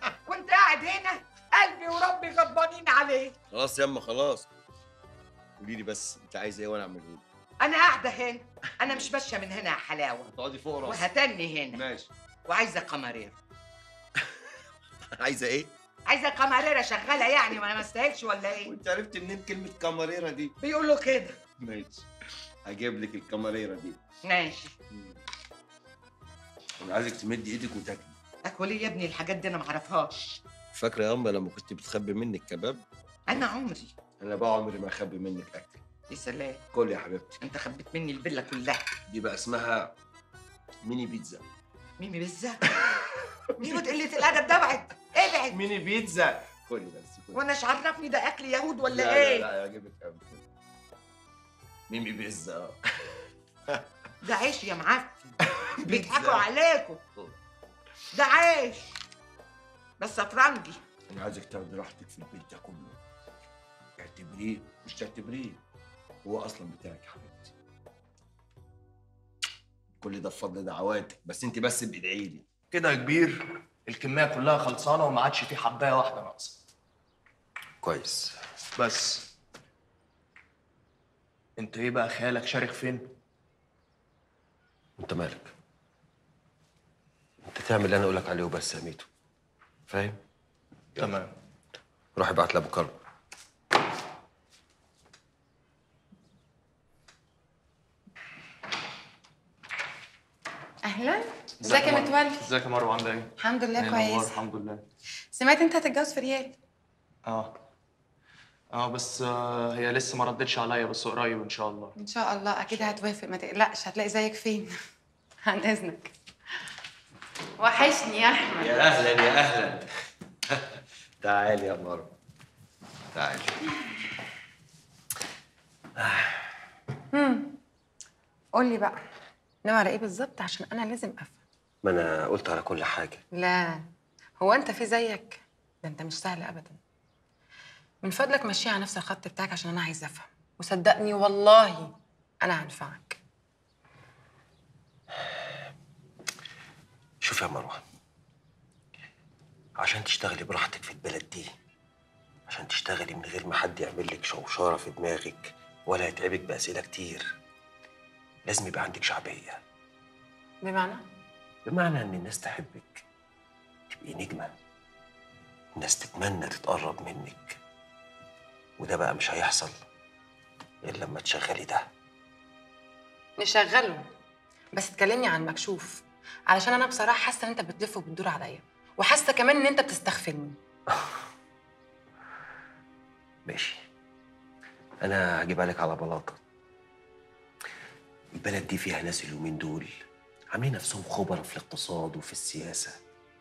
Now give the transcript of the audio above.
وانت قاعد هنا قلبي وربي غضبانين عليه. خلاص ياما خلاص. قولي لي بس انت عايزة إيه وأنا اعمله لك؟ أنا قاعدة هنا. أنا مش ماشية من هنا يا حلاوة. تقعدي فوق راسي وهتني هنا. ماشي. وعايزة قمرير. عايزة إيه؟ عايزة قمريرة شغاله يعني وأنا ما استاهلش ولا إيه؟ وانت عرفت منين كلمة كاماريرا دي؟ بيقولوا كده. ماشي. هجيب لك الكاماريرا دي. ماشي. أنا عايزك تمدي إيدك وتاكلي. أكل إيه يا ابني؟ الحاجات دي أنا ما أعرفهاش. فاكرة يا اما لما كنت بتخبي منك كباب أنا عمري أنا بقى عمري ما أخبي منك اكل يا سلام. كل يا حبيبتي. أنت خبيت مني الفيلا كلها. دي بقى اسمها ميني بيتزا. ميمي بزة مين قلة الأدب ده ابعد. ابعد ميني بيتزا. كلي بس كلي وأنا عرفني ده أكل يهود ولا لا إيه؟ لا لا يعجبك ميمي بيتزا. ده عيش يا معفن. بيضحكوا عليكم ده عيش. بس افرنجي أنا عايزك تاخدي راحتك في البيت ده كله. اعتبريه مش تعتبريه هو أصلا بتاعك يا حبيبتي. كل ده بفضل دعواتك بس أنت بس بادعي لي. كده يا كبير الكمية كلها خلصانة وما عادش في حباية واحدة ناقصة. كويس. بس. أنت إيه بقى خيالك شارك فين؟ أنت مالك؟ أنت تعمل اللي أنا أقول لك عليه وبس يا ميتو. فاهم؟ تمام. روح ابعت لأبو كرم. أهلا. ازيك يا متولي؟ ازيك يا مروه عامله إيه؟ الحمد لله إيه؟ كويس. الحمد لله. سمعت إنت هتتجوز في ريال. آه. آه بس آه هي لسه ما ردتش عليا بس قريب إن شاء الله. إن شاء الله. أكيد هتوافق. ما تقلقش هتلاقي زيك فين؟ عن إذنك. وحشني يا أحمد. يا أهلا يا أهلا. تعالي يا مروه تعالي امم قول لي بقى. ناوي على إيه بالظبط؟ عشان أنا لازم أفهم. ما أنا قلت على كل حاجة. لا. هو أنت في زيك؟ ده أنت مش سهل ابدا. من فضلك مشي على نفس الخط بتاعك عشان أنا عايزه أفهم. وصدقني والله أنا هنفعك. شوف يا مروة عشان تشتغلي براحتك في البلد دي عشان تشتغلي من غير ما حد يعمل لك شوشره في دماغك ولا يتعبك بأسئلة كتير لازم يبقى عندك شعبية. بمعنى؟ بمعنى إن الناس تحبك. تبقي نجمة. الناس تتمنى تتقرب منك. وده بقى مش هيحصل الا لما تشغلي ده. نشغله. بس تكلمني عن مكشوف. علشان أنا بصراحة حاسة إن أنت بتلف وبتدور عليا. وحاسة كمان إن أنت بتستغفلني ماشي. أنا هجيبها لك على بلاطة. البلد دي فيها ناس اليومين دول عاملين نفسهم خبراء في الاقتصاد وفي السياسة.